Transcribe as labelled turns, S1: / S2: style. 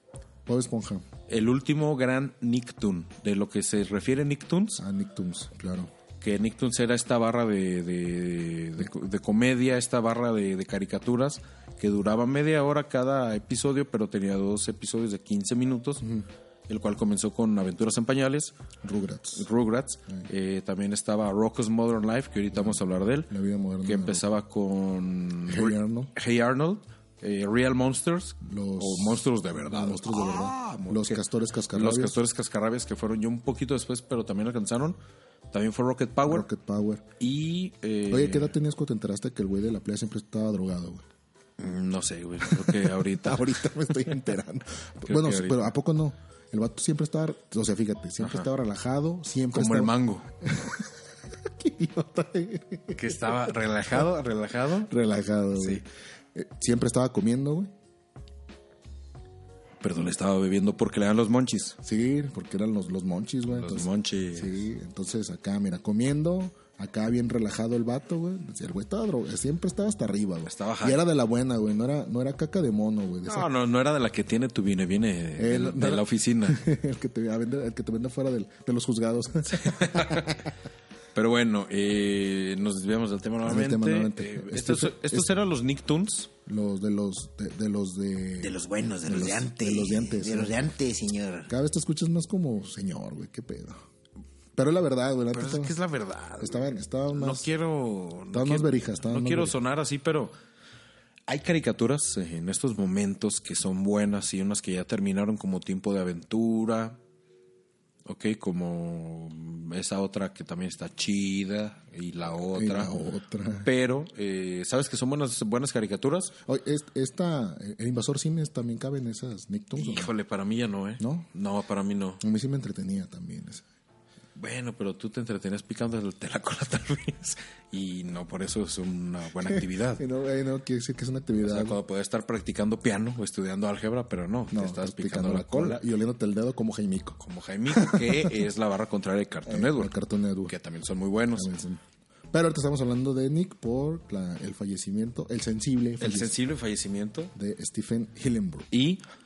S1: Bob Esponja.
S2: El último gran Nicktoon, de lo que se refiere Nicktoons,
S1: Ah, Nicktoons, claro.
S2: que Nicktoons era esta barra de, de- de- de comedia, esta barra de, de caricaturas que duraba media hora cada episodio, pero tenía dos episodios de 15 minutos, el cual comenzó con Aventuras en Pañales,
S1: Rugrats.
S2: Rugrats.
S1: Mm.
S2: Eh, también estaba Rocco's Modern Life, que ahorita vamos a hablar de él.
S1: La vida moderna
S2: Que
S1: de
S2: empezaba con
S1: Hey Arnold.
S2: Hey Arnold, eh, Real Monsters.
S1: Los-
S2: o Monstruos de verdad. Ah,
S1: Los monstruos de verdad. Los
S2: que-
S1: castores
S2: Los
S1: cascarrabias.
S2: Castores Cascarrabias, que fueron yo un poquito después, pero también alcanzaron. También fue Rocket Power.
S1: Rocket Power.
S2: Y. eh,
S1: Oye, ¿qué edad tenías cuando te enteraste que el güey de la playa siempre estaba drogado, güey?
S2: mm, No sé, güey. Creo que ahorita.
S1: Ahorita me estoy enterando. bueno,
S2: que
S1: sí,
S2: ahorita.
S1: pero ¿a poco no? El vato siempre estaba, o sea, fíjate, siempre estaba relajado, siempre
S2: como el
S1: estaba-
S2: mango.
S1: Qué idiota, güey.
S2: Que estaba relajado, relajado.
S1: relajado, güey.
S2: Sí.
S1: Eh, Siempre estaba comiendo, güey.
S2: Perdón, estaba bebiendo porque le dan los monchis.
S1: Sí, porque eran los, los monchis, güey.
S2: Los
S1: entonces-
S2: monchis.
S1: Sí, entonces acá, mira, comiendo, acá bien relajado el vato, güey. O sea, El güey estaba drogado, siempre estaba hasta arriba, güey.
S2: Estaba
S1: y
S2: high.
S1: era de la buena, güey, no era, no era caca de mono, güey. de
S2: No,
S1: esa-
S2: no, no era de la que tiene tu viene, viene de,
S1: Eh,
S2: la-
S1: no,
S2: de
S1: no.
S2: la oficina.
S1: el, que te vende, el que te vende fuera del- de los juzgados.
S2: Pero bueno, eh, nos desviamos del tema
S1: tema
S2: nuevamente.
S1: nuevamente.
S2: Eh,
S1: Este
S2: estos
S1: fue-
S2: estos
S1: este-
S2: eran los Nicktoons.
S1: Los de los de, de los de,
S3: De los buenos, de, los, de antes.
S1: de los de antes.
S3: De los de antes, señor.
S1: Cada vez te escuchas más como señor, güey, qué pedo. Pero es la verdad, güey.
S2: Pero
S1: antes
S2: es que es
S1: estaba-
S2: la verdad.
S1: Estaban, estaban
S2: no
S1: más.
S2: quiero. No
S1: más
S2: quiero,
S1: verijas, estaban
S2: no
S1: más
S2: quiero
S1: verijas.
S2: sonar así, pero hay caricaturas eh, en estos momentos que son buenas y unas que ya terminaron como Tiempo de Aventura. Ok, como esa otra que también está chida y la otra.
S1: la otra.
S2: Pero, eh, ¿sabes que son buenas, buenas caricaturas?
S1: Oye, es- esta, el invasor cines también cabe en esas Nicktoons. ¿o no?
S2: Híjole, para mí ya no, ¿eh?
S1: ¿No?
S2: No, para mí no.
S1: A mí sí me entretenía también. esa.
S2: Bueno, pero tú te entretenías picando el la cola tal vez. Y no, por eso es una buena actividad.
S1: Y no, eh, no, quiere decir que es una
S2: O sea,
S1: actividad.
S2: cuando podías estar practicando piano o estudiando álgebra, pero no,
S1: no,
S2: te estabas picando, la cola.
S1: y oliéndote el dedo como Jaimico.
S2: Como Jaime, que es la barra contraria de Cartoon
S1: Eh,
S2: Network,
S1: de Cartoon Network.
S2: que también son muy buenos.
S1: También son- Pero ahorita estamos hablando de Nick por la- el fallecimiento, el sensible
S2: El
S1: falle-
S2: sensible fallecimiento.
S1: de Stephen Hillenburg.
S2: Y